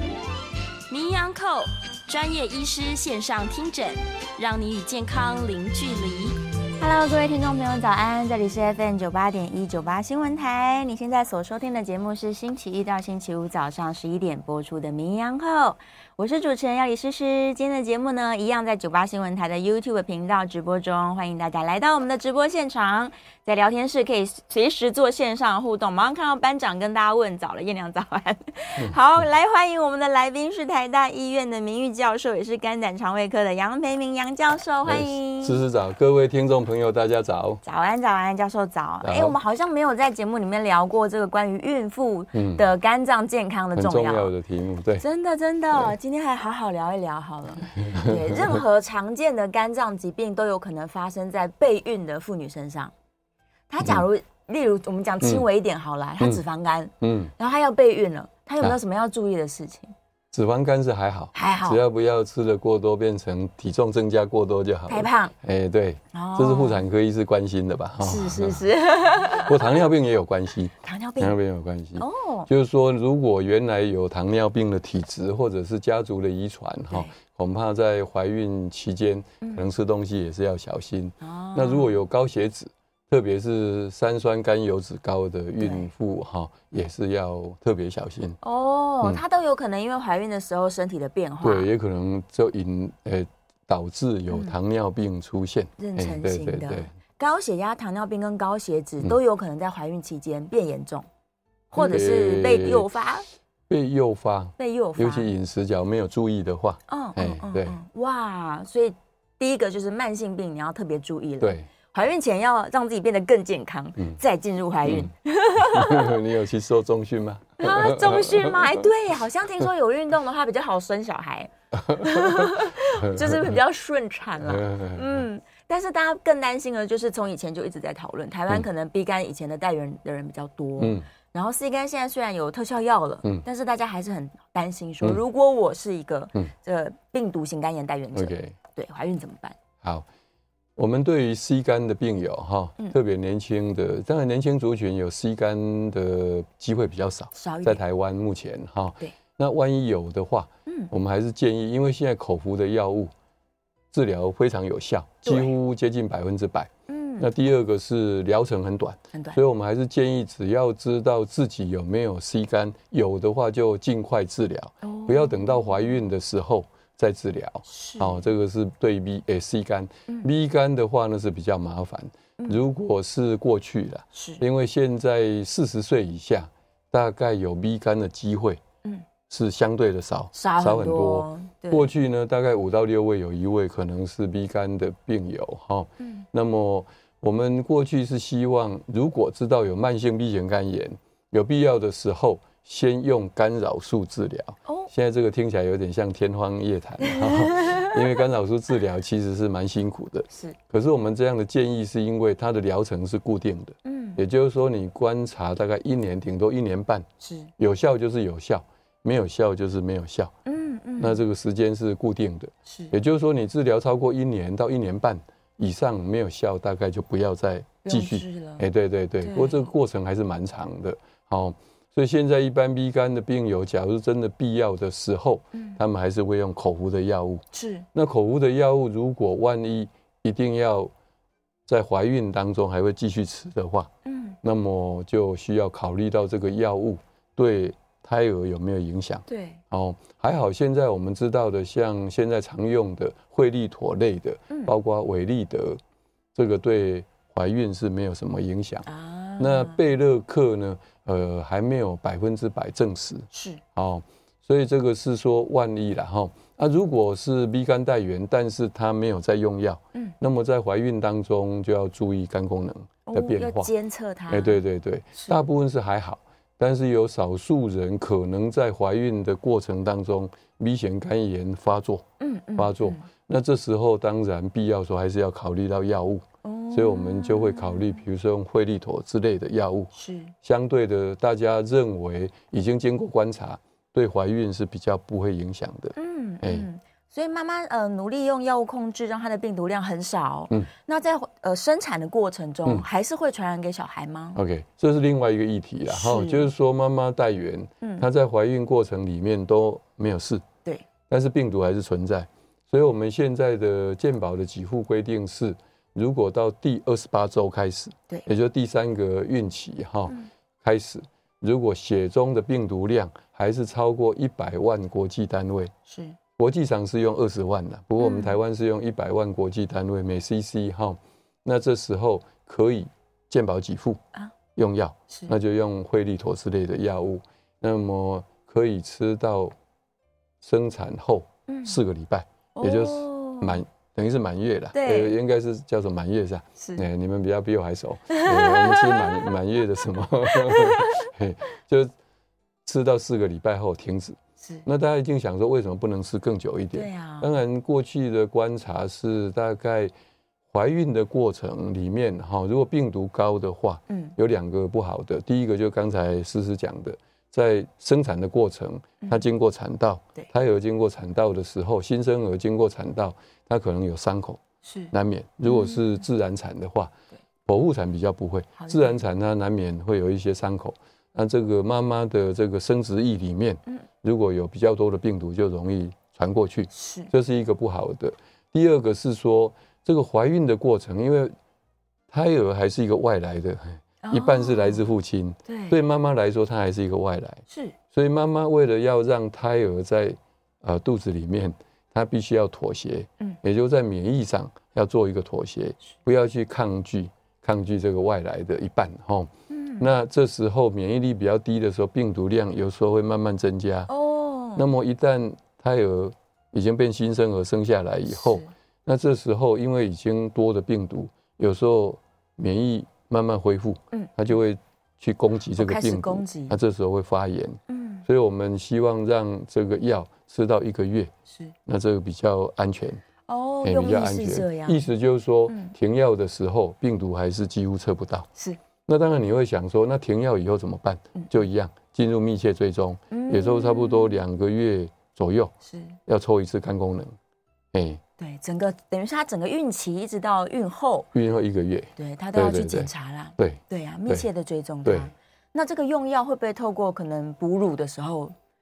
名扬扣专业医师线上听诊，让你与健康零距离。 Hello，各位听众朋友，早安！这里是 FM 九八点一九八新闻台。你现在所收听的节目是星期一到星期五早上十一点播出的《名扬后》，我是主持人要李诗诗。今天的节目呢，一样在九八新闻台的 YouTube 频道直播中，欢迎大家来到我们的直播现场，在聊天室可以随时做线上互动。马上看到班长跟大家问早了，燕良早安。好，来欢迎我们的来宾是台大医院的名誉教授，也是肝胆肠胃科的杨培明杨教授，欢迎。思思早，各位听众朋友，大家早。早安，早安，教授早。早哎、我们好像没有在节目里面聊过这个关于孕妇的肝脏健康的嗯很重重要。要的题目，对，真的，真的，今天还好好聊一聊 好了。对，任何常见的肝脏疾病都有可能发生在备孕的妇女身上。她假如，例如我们讲轻微一点好了，她脂肪肝，嗯，然后她要备孕了，她有没有啊什么要注意的事情？脂肪肝是还好，还好啊只，要不要吃的过多，变成体重增加过多就好了。太胖，哎，对，哦这是妇产科医师关心的吧？哈是是，嗯是， 不过糖尿病也有关系，糖尿病糖尿病有关系。哦，就是说，如果原来有糖尿病的体质，或者是家族的遗传哈对，嗯恐怕在怀孕期间可能吃东西也是要小心。哦那如果有高血脂，特别是三酸甘油脂高的孕妇哈，也是要特别小心。哦，嗯她都有可能因为怀孕的时候身体的变化，对，也可能就引呃导致有糖尿病出现，嗯妊哎娠对型对的对高血压、糖尿病跟高血脂嗯都有可能在怀孕期间变严重，或者是被诱发、被诱发，被诱发。尤其饮食角没有注意的话，嗯哎对，哇！所以第一个就是慢性病，你要特别注意了。，对，怀孕前要让自己变得更健康，嗯再进入怀孕。 你有去受重训吗？啊，中训 吗？哎，对，好像听说有运动的话比较好生小孩， 就是比较顺产啦。嗯，但是大家更担心的就是从以前就一直在讨论，台湾嗯可能 B 肝以前的代言的人比较多，嗯，然后 C 肝现在虽然有特效药了，嗯但是大家还是很担心说，嗯如果我是一个嗯这病毒型肝炎带源者， OK，对怀孕怎么办？好。我们对于 C 肝的病友哈嗯，特别年轻的，当然年轻族群有 C 肝的机会比较少，少一在点，台湾目前哈。对。那万一有的话，嗯我们还是建议，因为现在口服的药物治疗非常有效，对几乎接近百分之百。嗯，那第二个是疗程很短，很短所，以我们还是建议，只要知道自己有没有 C 肝，有的话就尽快治疗，不要等到怀孕的时候再治疗。哦是嗯哦，这个是对 B 诶 C 肝，B 肝的话呢是比较麻烦，如果是过去了，是因为现在四十岁以下，大概有 B 肝的机会，嗯嗯，是相对的少，少很多，对过去呢，大概五到六位有一位可能是 B 肝的病友哈、嗯那么我们过去是希望，如果知道有慢性 B 型肝炎，有必要的时候先用干扰素治疗。哦现在这个听起来有点像天方夜 谭，哈因为干扰素治疗其实是蛮辛苦的。是可是我们这样的建议是因为它的疗程是固定的，嗯也就是说你观察大概一年，顶多一年半，是有效就是有效，没有效就是没有效。嗯嗯那这个时间是固定的，是也就是说，你治疗超过一年到一年半以上没有效，大概就不要再不继用续。吃了哎，对对对，对不过这个过程还是蛮长的。好、所以现在一般 B 肝的病友，假如真的必要的时候，嗯他们还是会用口服的药物。是那口服的药物，如果万一一定要在怀孕当中还会继续吃的话，嗯那么就需要考虑到这个药物对胎儿有没有影响。对哦，还好，现在我们知道的，像现在常用的惠利妥类的，嗯包括伟利德，这个对怀孕是没有什么影响。啊那贝勒克呢？呃，还没有百分之百证实是哦，所以这个是说万一了哈。啊，如果是 B 肝带源，但是他没有在用药，嗯那么在怀孕当中就要注意肝功能的哦变要化。监测它，哎、对对对，是大部分是还好，但是有少数人可能在怀孕的过程当中，B 型肝炎发作，嗯嗯发作。那这时候当然必要说还是要考虑到药物，嗯所以我们就会考虑，比如说用惠利妥之类的药物。是相对的，大家认为已经经过观察，对怀孕是比较不会影响的。嗯，哎嗯，所以妈妈呃努力用药物控制，让她的病毒量很少。嗯，那在呃生产的过程中，嗯还是会传染给小孩吗？ OK，这是另外一个议题了哈，是就是说妈妈带源，嗯，她在怀孕过程里面都没有事，对，但是病毒还是存在，所以我们现在的健保的给付规定是，如果到第二十八周开始，对也就是第三个孕期哈、嗯开始，如果血中的病毒量还是超过一百万国际单位，是国际上是用二十万的，不过我们嗯台湾是用一百万国际单位每 CC 哈，那这时候可以健保给付啊用药，是，那就用惠利妥之类的药物，那么可以吃到生产后嗯四个礼拜，也就是哦满等于是满月了，呃对嗯应该是叫做满月是吧？是哎、你们比较比我 还熟，哎我们吃满满月的什么， 嘿就吃到四个礼拜后停止。是，那大家一定想说，为什么不能吃更久一点？对啊，当然，过去的观察是大概怀孕的过程里面哈，如果病毒高的话，嗯有两个不好的。第一个就刚才思思讲的，在生产的过程，它经过产道嗯对，胎儿经过产道的时候，新生儿经过产道，它可能有伤口，是难免。如果是自然产的话，剖腹产比较不会好，一点自然产它难免会有一些伤口。那这个妈妈的这个生殖液里面嗯，如果有比较多的病毒，就容易传过去。是这是一个不好的。第二个是说，这个怀孕的过程，因为胎儿还是一个外来的，哦一半是来自父亲，对对妈妈来说，她还是一个外来。是所以妈妈为了要让胎儿在呃肚子里面，她必须要妥协，嗯也就在免疫上要做一个妥协，不要去抗拒抗拒这个外来的一半哈。嗯那这时候免疫力比较低的时候，病毒量有时候会慢慢增加。哦那么一旦胎儿已经变新生儿生下来以后是，那这时候因为已经多的病毒，有时候免疫慢慢恢复，嗯它就会去攻击这哦个开始病毒，啊攻击那这时候会发炎，嗯所以我们希望让这个药吃到一个月，是那这个比较安全，哦，哎用意是这样，意思就是说嗯，停药的时候病毒还是几乎测不到。是那当然你会想说，那停药以后怎么办嗯？就一样，进入密切追踪，嗯有时候差不多两个月左右。是要抽一次肝功能，哎、对整个等于是她整个孕期一直到孕后，孕后一个月，对她都要对去对对检查啦，对，对呀、密对切的追踪对它。那这个用药会不会透过可能哺乳的时候